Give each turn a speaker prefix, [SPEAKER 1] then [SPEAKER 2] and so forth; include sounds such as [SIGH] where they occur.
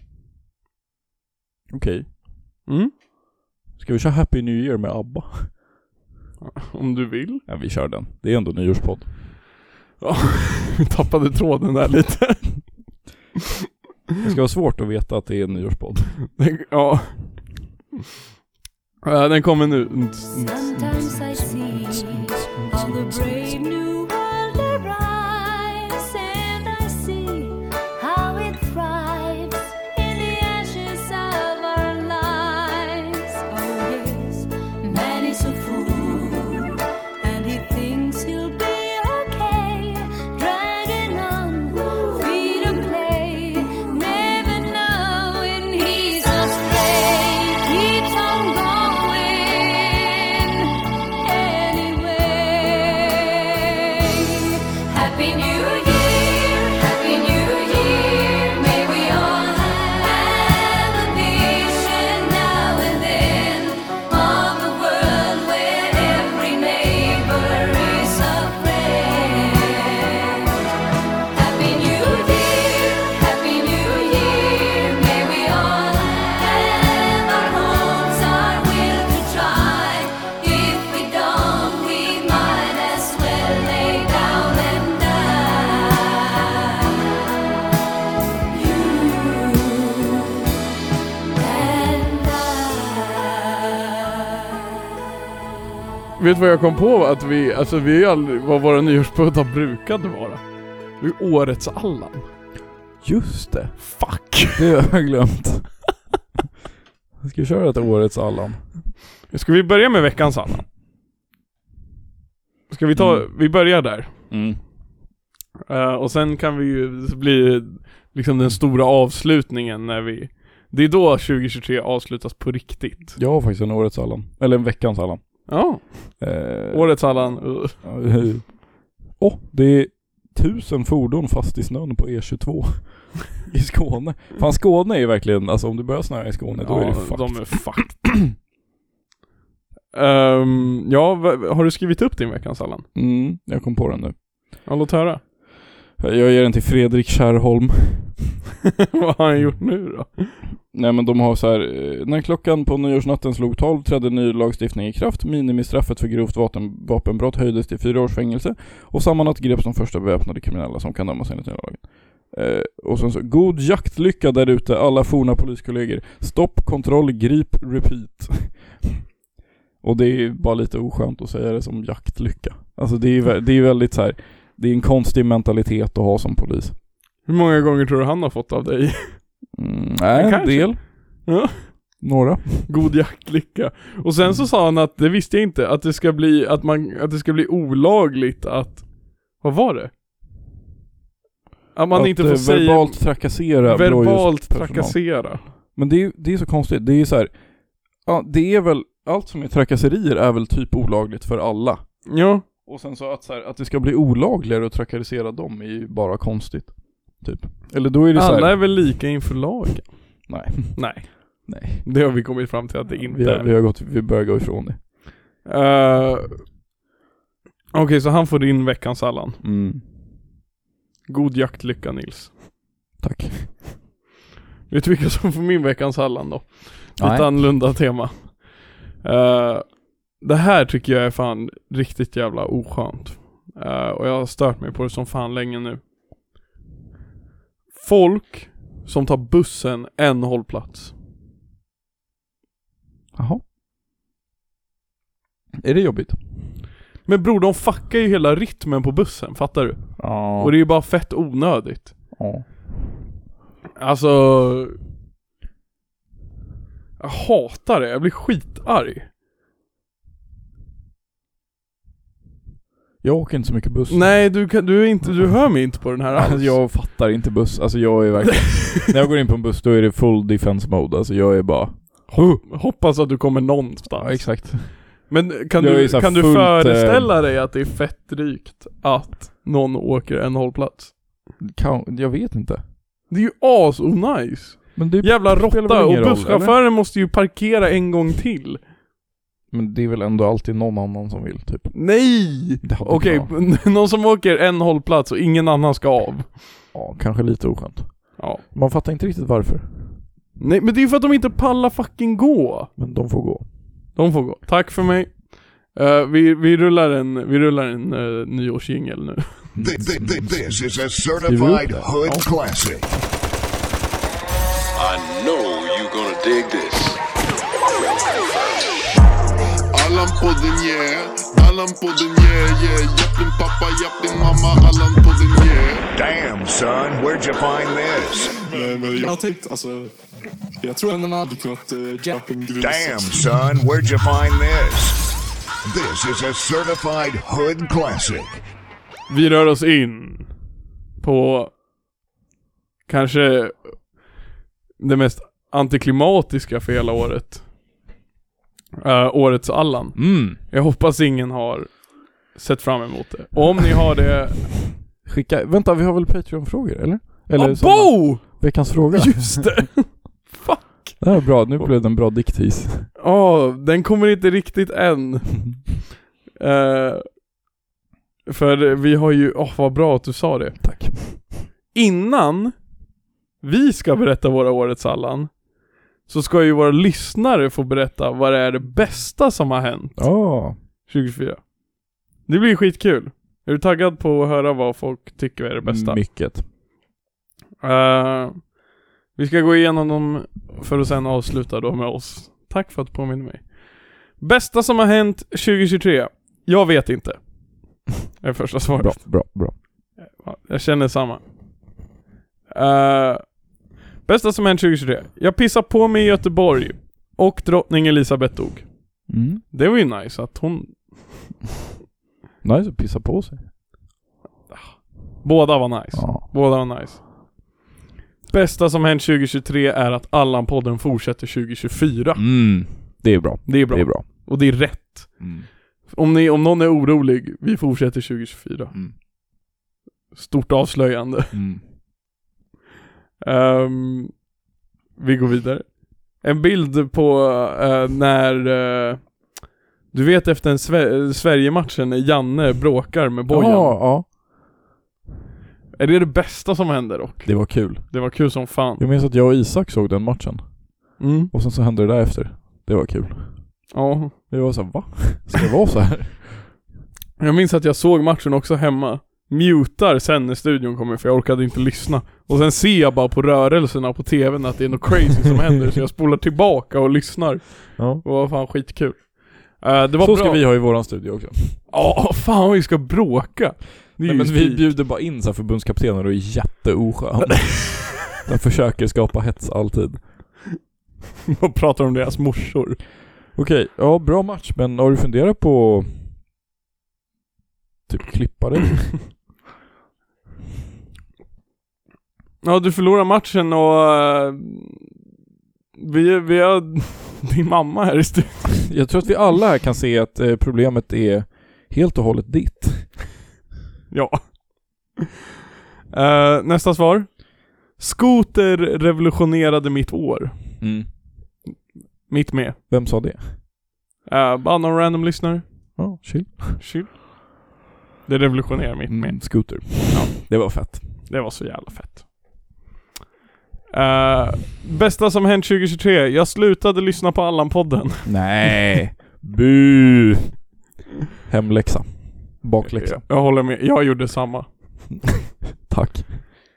[SPEAKER 1] Okej.
[SPEAKER 2] Mm?
[SPEAKER 1] Ska vi köra Happy New Year med ABBA?
[SPEAKER 2] [LAUGHS] Om du vill.
[SPEAKER 1] Ja, vi kör den. Det är ändå nyårspodd.
[SPEAKER 2] Ja, [LAUGHS] vi tappade tråden där lite. [LAUGHS]
[SPEAKER 1] Det ska vara svårt att veta att det är en nyårspodd.
[SPEAKER 2] Den- ja. Ja, Den kommer nu.
[SPEAKER 3] Sometimes I see all the brave new world arrives, and I see how it thrives in the ashes of our lives. Oh, yes, man is a fool, and he thinks he'll be okay, dragging on free to play, never knowing he's astray. Keeps on going anyway. Happy New Year, Happy New Year. May we all have a vision now and then of a world where every neighbor is a friend. Happy New Year, Happy New Year. May we all have our hopes, our will to try. If we don't, we might as well lay down and die. You and I.
[SPEAKER 2] Vet du vad jag kom på? Att vi, alltså vi är ju aldrig vad våra nyårsbudar brukade vara. Vi är årets Allan.
[SPEAKER 1] Just det.
[SPEAKER 2] Fuck!
[SPEAKER 1] Det har jag [LAUGHS] glömt. Jag ska köra ett årets Allan.
[SPEAKER 2] Ska vi börja med veckans Allan? Ska vi ta, vi börjar där.
[SPEAKER 1] Mm.
[SPEAKER 2] Eh, och sen kan vi ju, så blir det liksom den stora avslutningen när vi Det är då 2023 avslutas på riktigt
[SPEAKER 1] Jag har faktiskt en årets Allan. Eller en veckans Allan.
[SPEAKER 2] Ja,
[SPEAKER 1] Eh,
[SPEAKER 2] årets Allan uh,
[SPEAKER 1] Åh, oh, det är tusen fordon fast i snön på E22. [LAUGHS] I Skåne. Fan Skåne är ju verkligen, alltså om det börjar snöa i Skåne då är det fucked.
[SPEAKER 2] de är fucked Ehm, Ja, va- har du skrivit upp din veckans Allan?
[SPEAKER 1] Mm, jag kom på den nu.
[SPEAKER 2] Ja, låt [LAUGHS] höra
[SPEAKER 1] Jag ger den till Fredrik Kärrholm.
[SPEAKER 2] Vad har han gjort nu då?
[SPEAKER 1] Nej men de har så här, eh, när klockan på nyårsnatten slog 12 trädde ny lagstiftning i kraft, minimistraffet för grovt vapen, vapenbrott höjdes till fyra års fängelse och samma natt greps de första beväpnade kriminella som kan dömas enligt den här lagen. Eh, och sen så, god jaktlycka där ute alla forna poliskollegor. Stopp, kontroll, grip, repeat. [LAUGHS] och det är ju bara lite oskönt att säga det som jaktlycka. Alltså det är ju vä- det är ju väldigt så här, det är en konstig mentalitet att ha som polis.
[SPEAKER 2] Hur många gånger tror du han har fått av dig? [LAUGHS]
[SPEAKER 1] Mm, nej, en
[SPEAKER 2] kanske.
[SPEAKER 1] del.
[SPEAKER 2] Ja.
[SPEAKER 1] Några.
[SPEAKER 2] God jaktlycka Och sen
[SPEAKER 1] Mm.
[SPEAKER 2] så sa han att, det visste jag inte, att det ska bli, att man, att det ska bli olagligt att Vad var det? Att man
[SPEAKER 1] att
[SPEAKER 2] inte
[SPEAKER 1] eh,
[SPEAKER 2] får säga
[SPEAKER 1] verbalt trakassera blåljus.
[SPEAKER 2] Verbalt
[SPEAKER 1] personal.
[SPEAKER 2] trakassera.
[SPEAKER 1] Men det är, ju- det är så konstigt, det är ju så här, ja, det är väl, allt som är trakasserier är väl typ olagligt för alla.
[SPEAKER 2] Ja,
[SPEAKER 1] Och sen så att, så här, att det ska bli olagligare att trakassera dem är ju bara konstigt. Typ. Eller då är det så
[SPEAKER 2] Alla
[SPEAKER 1] här,
[SPEAKER 2] är väl lika inför lagen?
[SPEAKER 1] Nej.
[SPEAKER 2] [LAUGHS] Nej,
[SPEAKER 1] Nej.
[SPEAKER 2] det har vi kommit fram till att det
[SPEAKER 1] [LAUGHS]
[SPEAKER 2] inte
[SPEAKER 1] Vi, har-
[SPEAKER 2] är.
[SPEAKER 1] vi har gått, vi börjar gå ifrån det.
[SPEAKER 2] Eh, Okej, så han får in veckans Allan.
[SPEAKER 1] Mm.
[SPEAKER 2] God jaktlycka Nils.
[SPEAKER 1] Tack.
[SPEAKER 2] Vet du vilka som får min veckans Allan då? Lite
[SPEAKER 1] Nej.
[SPEAKER 2] annorlunda tema. Eh, det här tycker jag är fan riktigt jävla oskönt. Eh, och jag har stört mig på det som fan länge nu. Folk som tar bussen en hållplats.
[SPEAKER 1] Jaha. Är det jobbigt?
[SPEAKER 2] Men bror, de fuckar ju hela rytmen på bussen, fattar du?
[SPEAKER 1] Ja.
[SPEAKER 2] Och det är ju bara fett onödigt.
[SPEAKER 1] ja.
[SPEAKER 2] Alltså... Jag hatar det, jag blir skitarg.
[SPEAKER 1] Jag åker inte så mycket buss.
[SPEAKER 2] Nej, du, kan, du, är inte, du hör mig inte på den här
[SPEAKER 1] Alltså
[SPEAKER 2] alls.
[SPEAKER 1] jag fattar inte buss, alltså jag är [LAUGHS] verkligen När jag går in på en buss då är det full defense mode, alltså jag är bara Alltså.
[SPEAKER 2] Ho- Hoppas att du kommer någonstans.
[SPEAKER 1] Ja exakt
[SPEAKER 2] Men kan,
[SPEAKER 1] Jag är
[SPEAKER 2] du,
[SPEAKER 1] ju så här
[SPEAKER 2] kan du
[SPEAKER 1] fullt, eh,
[SPEAKER 2] föreställa dig att det är fett drygt att någon åker en hållplats?
[SPEAKER 1] kan, Jag vet inte
[SPEAKER 2] Det är ju as nice.
[SPEAKER 1] Men det
[SPEAKER 2] Jävla
[SPEAKER 1] spelar väl
[SPEAKER 2] råtta och
[SPEAKER 1] ingen roll,
[SPEAKER 2] busschauffören måste ju parkera en gång till.
[SPEAKER 1] Men det är väl ändå alltid någon annan som vill typ
[SPEAKER 2] Nej!
[SPEAKER 1] Det hade
[SPEAKER 2] Okej,
[SPEAKER 1] kunnat vara.
[SPEAKER 2] [LAUGHS] någon som åker en hållplats och ingen annan ska av.
[SPEAKER 1] Ja, kanske lite oskönt
[SPEAKER 2] Ja.
[SPEAKER 1] Man fattar inte riktigt varför
[SPEAKER 2] Nej men det är ju för att de inte pallar fucking gå.
[SPEAKER 1] Men de får gå
[SPEAKER 2] De får gå. Tack för mig. Eh, vi, vi rullar en, vi rullar en uh, nyårsjingel nu.
[SPEAKER 4] Th- th- th- This is a certified hood classic.
[SPEAKER 5] I know you're gonna dig this.
[SPEAKER 6] Allan podden yeah, Allan podden yeah yeah Japp din pappa, japp din mamma, Allan podden yeah
[SPEAKER 4] Damn, son, where'd you find this?
[SPEAKER 6] Men, men,
[SPEAKER 7] Jag
[SPEAKER 6] jag,
[SPEAKER 7] har tänkt, alltså, jag tror ändå man hade kunnat uh, jappa en grund.
[SPEAKER 4] Damn, son, where'd you find this? This is a certified hood classic.
[SPEAKER 2] Vi rör oss in på kanske det mest antiklimatiska för hela året. Eh, årets Allan.
[SPEAKER 1] Mm
[SPEAKER 2] Jag hoppas ingen har sett fram emot det. Och om ni har det...
[SPEAKER 1] Skicka, vänta vi har väl Patreon-frågor eller? Eller
[SPEAKER 2] Ah,
[SPEAKER 1] sådana-
[SPEAKER 2] bo!
[SPEAKER 1] veckans fråga
[SPEAKER 2] Just det! [LAUGHS] Fuck!
[SPEAKER 1] Det här är bra, nu blev det en bra diktis
[SPEAKER 2] Ja, den kommer inte riktigt än. Eh, för vi har ju... Åh, vad bra att du sa det.
[SPEAKER 1] Tack
[SPEAKER 2] innan vi ska berätta våra årets Allan, så ska ju våra lyssnare få berätta vad det är det bästa som har hänt
[SPEAKER 1] Ja
[SPEAKER 2] 2024. Det blir skitkul. Är du taggad på att höra vad folk tycker är det bästa?
[SPEAKER 1] Mycket
[SPEAKER 2] Eh, vi ska gå igenom dem för att sen avsluta då med oss. Tack för att du påminner mig. Bästa som har hänt 2023? Jag vet inte. [LAUGHS] Det är första svaret.
[SPEAKER 1] Bra, bra, bra
[SPEAKER 2] Ja, jag känner samma. Eh, bästa som hänt 2023. Jag pissade på mig i Göteborg och drottning Elisabeth dog.
[SPEAKER 1] mm.
[SPEAKER 2] Det var ju nice att hon...
[SPEAKER 1] Nice att pissa på sig
[SPEAKER 2] Båda var nice.
[SPEAKER 1] Ja
[SPEAKER 2] Båda var nice. Bästa som hänt 2023 är att Allan-podden fortsätter 2024.
[SPEAKER 1] mm. Det är bra,
[SPEAKER 2] Det är bra.
[SPEAKER 1] det är bra
[SPEAKER 2] Och det är rätt.
[SPEAKER 1] Mm.
[SPEAKER 2] Om, ni, om någon är orolig, vi fortsätter 2024.
[SPEAKER 1] Mm.
[SPEAKER 2] Stort avslöjande.
[SPEAKER 1] Mm.
[SPEAKER 2] Ehm, vi går vidare. En bild på eh, när eh, du vet efter en Sve- Sverige-matchen när Janne bråkar med Bojan.
[SPEAKER 1] Ja, ja.
[SPEAKER 2] Är det det bästa som händer dock?
[SPEAKER 1] Det var kul.
[SPEAKER 2] Det var kul som fan.
[SPEAKER 1] Jag minns att jag och Isak såg den matchen.
[SPEAKER 2] Mm.
[SPEAKER 1] Och sen så hände det där efter. Det var kul.
[SPEAKER 2] Ja.
[SPEAKER 1] Det var såhär, va? Ska det vara så här?
[SPEAKER 2] Jag minns att jag såg matchen också hemma. Mutar sen när studion kommer för jag orkade inte lyssna. Och sen ser jag bara på rörelserna på tvn att det är något crazy som händer så jag spolar tillbaka och lyssnar.
[SPEAKER 1] [LAUGHS] Ja.
[SPEAKER 2] Det var fan skitkul. Eh, det var
[SPEAKER 1] Så
[SPEAKER 2] bra.
[SPEAKER 1] ska vi ha i våran studio också.
[SPEAKER 2] Ja, fan vi ska bråka! Det är
[SPEAKER 1] Nej,
[SPEAKER 2] ju
[SPEAKER 1] men vi
[SPEAKER 2] skit.
[SPEAKER 1] bjuder bara in så här förbundskaptener och är [LAUGHS] jätteoskön. De försöker skapa hets alltid.
[SPEAKER 2] och pratar om deras morsor.
[SPEAKER 1] Okej, ja bra match men har du funderat på typ klippa [LAUGHS] dig?
[SPEAKER 2] Ja, du förlorar matchen och... eh, vi, vi har [LAUGHS] din mamma här i studion.
[SPEAKER 1] Jag tror att vi alla här kan se att eh, problemet är helt och hållet ditt.
[SPEAKER 2] [LAUGHS] Ja. Eh, nästa svar. Skoter revolutionerade mitt år.
[SPEAKER 1] Mm.
[SPEAKER 2] Mitt med.
[SPEAKER 1] Vem sa det?
[SPEAKER 2] Eh, bara någon random lyssnare.
[SPEAKER 1] Ja, chill.
[SPEAKER 2] Chill. Det revolutionerar mitt med.
[SPEAKER 1] Mm, scooter. Ja, det var fett.
[SPEAKER 2] Det var så jävla fett. Eh, bästa som hänt 2023. Jag slutade lyssna på Allan-podden.
[SPEAKER 1] Nej. Bu. Hemläxa. Bakläxa.
[SPEAKER 2] Jag håller med. Jag gjorde samma.
[SPEAKER 1] Tack.